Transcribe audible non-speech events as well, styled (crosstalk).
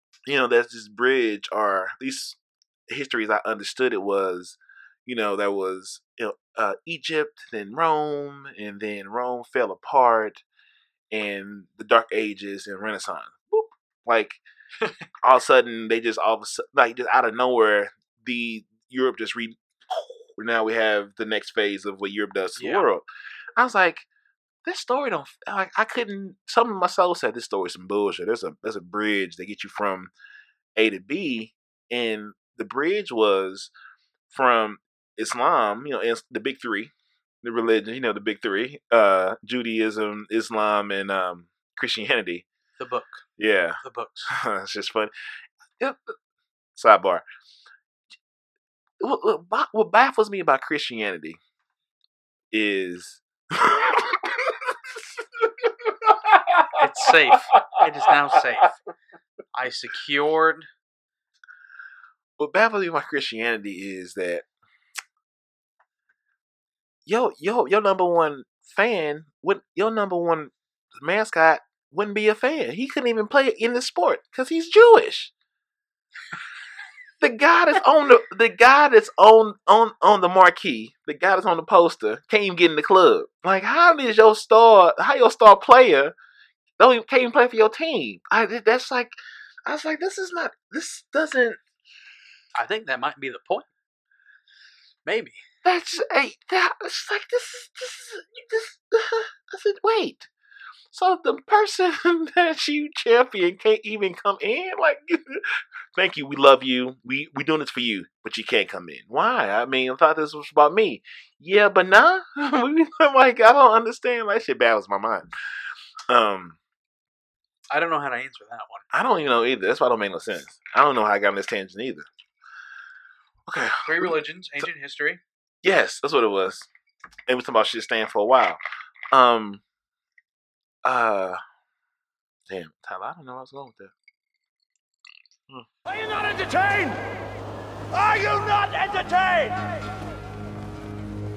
you know, there's this bridge or at least history as I understood it was, you know, there was uh, Egypt, then Rome, and then Rome fell apart, and the Dark Ages and Renaissance. Boop. Like all of a sudden they just all of a sudden like just out of nowhere the Europe just re now we have the next phase of what Europe does to Yeah. the world. I was like, this story don't like I couldn't some of my soul said this story is some bullshit. There's a there's a bridge that gets you from A to B and the bridge was from Islam, you know, the big three, the religion, you know, the big three, uh, Judaism, Islam, and um, Christianity. The book. Yeah, The books. (laughs) it's just funny. Yep. Sidebar. What, what, what baffles me about Christianity is It's safe. It is now safe. I (laughs) secured. What baffles me about Christianity is that yo yo your number one fan would your number one mascot wouldn't be a fan. He couldn't even play in the sport because he's Jewish. the guy that's on the the guy that's on on on the marquee, the guy that's on the poster, can't even get in the club. Like, how is your star, how your star player don't even, can't even play for your team? I that's like, I was like, this is not, this doesn't. I think that might be the point. Maybe. That's a That's like this is this is this. (laughs) I said, wait. So the person (laughs) that you champion can't even come in. Like, (laughs) thank you, we love you. We we doing this for you, but you can't come in. Why? I mean, I thought this was about me. Yeah, but nah. Like, I don't understand. That shit baffles my mind. Um, I don't know how to answer that one. I don't even know either. That's why it don't make no sense. I don't know how I got on this tangent either. Okay. (sighs) Three religions, ancient history. Yes, that's what it was. And we talking about shit staying for a while. Um uh damn, Tyler, I don't know where I was going with that. Are you not entertained? Are you not entertained?